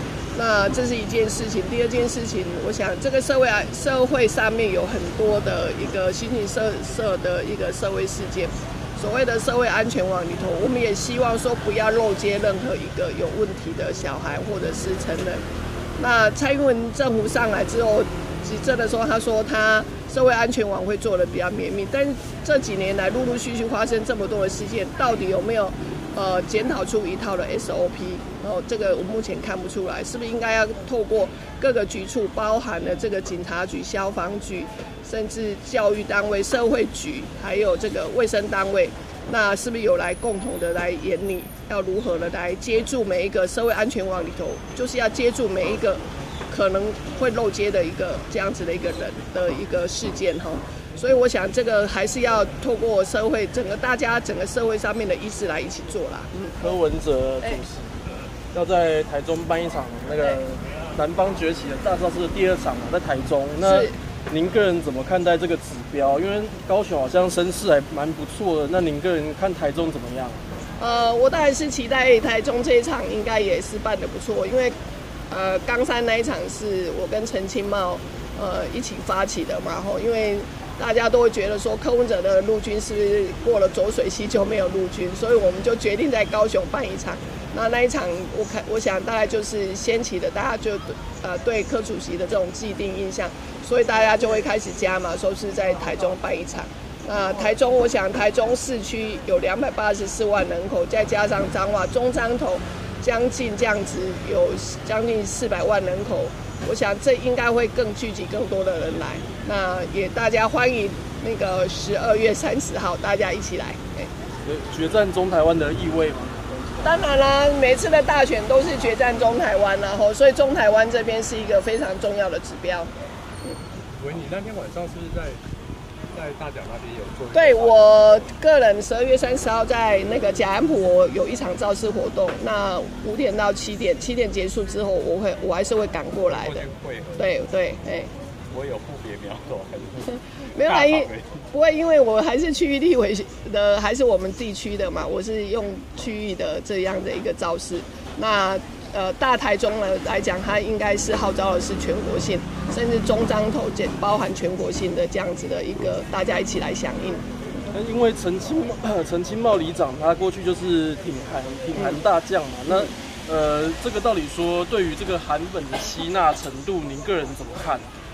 那这是一件事情，第二件事情，我想这个社会啊，社会上面有很多的一个形形色色的一个社会事件。所谓的社会安全网里头，我们也希望说不要漏接任何一个有问题的小孩或者是成人。那蔡英文政府上来之后，执政的时候，他说他社会安全网会做的比较绵密，但是这几年来陆陆续续发生这么多的事件，到底有没有呃检讨出一套的 SOP？然后这个我目前看不出来，是不是应该要透过各个局处，包含了这个警察局、消防局，甚至教育单位、社会局，还有这个卫生单位？那是不是有来共同的来研拟，要如何的来接住每一个社会安全网里头，就是要接住每一个可能会漏接的一个这样子的一个人的一个事件哈。所以我想这个还是要透过社会整个大家整个社会上面的意识来一起做啦。嗯，柯文哲主席要在台中办一场那个南方崛起的大造势的第二场嘛，在台中那。您个人怎么看待这个指标？因为高雄好像声势还蛮不错的，那您个人看台中怎么样？呃，我当然是期待台中这一场应该也是办得不错，因为呃冈山那一场是我跟陈清茂呃一起发起的嘛，吼，因为大家都会觉得说柯文哲的陆军是不是过了浊水溪就没有陆军，所以我们就决定在高雄办一场。那那一场我看我想大概就是掀起的，大家就呃对柯主席的这种既定印象。所以大家就会开始加嘛，说是在台中办一场。那台中，我想台中市区有两百八十四万人口，再加上彰化中彰头，将近这样子有将近四百万人口，我想这应该会更聚集更多的人来。那也大家欢迎那个十二月三十号大家一起来。决战中台湾的意味吗？当然啦，每次的大选都是决战中台湾，然后所以中台湾这边是一个非常重要的指标。喂，你那天晚上是不是在在大甲那边有做？对我个人，十二月三十号在那个甲安普有一场造势活动，那五点到七点，七点结束之后，我会我还是会赶过来的。会对对，哎。我有不别苗头还是？没有来，因不会，因为我还是区域立委的，还是我们地区的嘛，我是用区域的这样的一个造势，那。呃，大台中呢来讲，它应该是号召的是全国性，甚至中章投简包含全国性的这样子的一个，大家一起来响应。那因为陈清 陈清茂里长他过去就是挺韩挺韩大将嘛，那呃这个道理说，对于这个韩粉的吸纳程度，您个人怎么看？